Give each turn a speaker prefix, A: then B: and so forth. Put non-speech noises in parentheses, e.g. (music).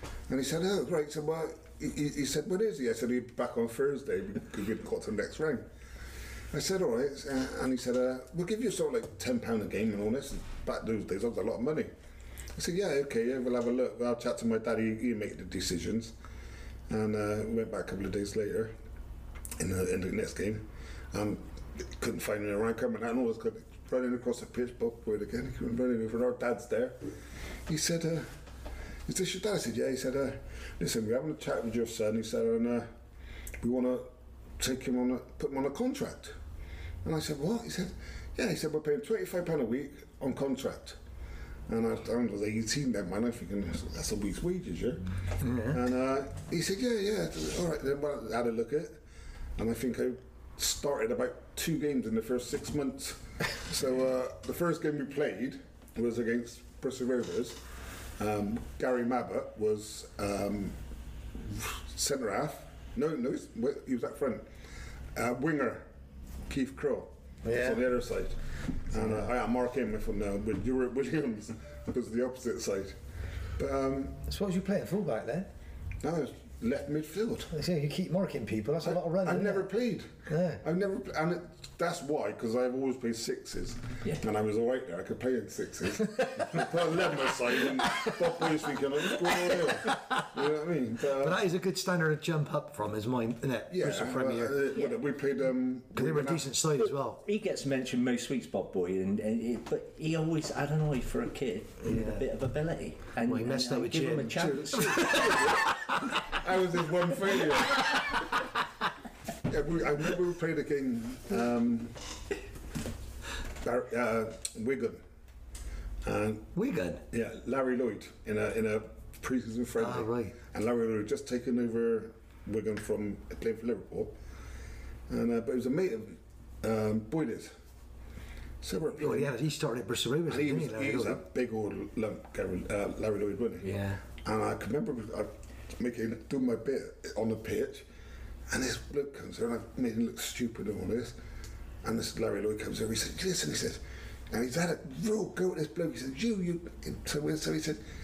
A: And he said, oh, right. So, well, he, he he said, when is he? I said, he'll be back on Thursday because we'd got to the next round. I said, all right. Uh, and he said, uh, we'll give you sort of like £10 a game and all this. And back those days, that was a lot of money. I said, yeah, okay, yeah, we'll have a look. I'll chat to my daddy. He'll make the decisions. And uh, went back a couple of days later in the, in the next game. Um, couldn't find any around coming out. I was good. running across the pitch, Bob Boyd again. He couldn't run over. Our dad's there. He said, uh, "Is this your dad?" I said, "Yeah." He said, uh, "Listen, we're having a chat with your son." He said, "And uh, we want to take him on, a, put him on a contract." And I said, "What?" He said, "Yeah." He said, "We're paying twenty-five pound a week on contract." And I, I was 18 then, man. I'm thinking, that's- that's a week's wages, yeah? And uh, he said, yeah, yeah. All right, then well, I had a look at it. And I think I started about two games in the first six months. so uh, the first game we played was against Bristol Rovers. Um, Gary Mabbott was um, centre half. No, no, he's- wait, he was up front. Uh, winger, Keith Crow.
B: Yeah.
A: On the other side. And uh, I had Mark him with, uh, with Stuart Williams, (laughs) was the opposite side. But um,
B: So what was you playing fullback then?
A: now it's left midfield.
B: They say you keep marking people. That's a lot of running.
A: I've
B: isn't
A: never
B: it?
A: played.
B: Yeah.
A: I've never, pl- and it, that's why because I've always played sixes,
C: Yeah.
A: and I was all right there. I could play
B: (laughs)
A: in sixes. I put eleven aside, and Bob Boy's thinking, "Oh, "What's going on here?" You know what I mean? But, uh,
B: But that is a good standard to jump up from, is mine, isn't it?
A: yeah,
B: Bristol
A: well,
B: Premier.
A: uh, what- we played. Um,
B: Because they were a decent side as well.
C: He gets mentioned most weeks, Bob Boy, and, and it, but he always had an eye for a kid with a bit of ability. And,
B: Well, he messed
C: and
B: up
C: I
B: with
C: give him a
B: Jim.
C: chance.
A: I was his
B: (laughs)
A: one failure. yeah, we, I remember we played a game, um, Bar- uh, Wigan, and
B: Wigan.
A: Yeah, Larry Lloyd in a in a preseason friendly.
B: Ah, right.
A: And Larry Lloyd had just taken over Wigan from playing for Liverpool, and uh, but it was a mate of um, Boyd's. So we're
B: Oh,
A: playing.
B: yeah, he started at Bristol Rovers,
A: And he
B: didn't
A: was,
B: he? Larry
A: he was a
B: Lloyd?
A: big old lump, Gary, uh, Larry Lloyd, wasn't he?
B: Yeah.
A: And I can remember I making doing my bit on the pitch, and this bloke comes over, and I've made him look stupid and all this. And this Larry Lloyd comes over, he said, Listen, he said, now he's had a real go at this bloke. He said, You, you. And so, and so he said,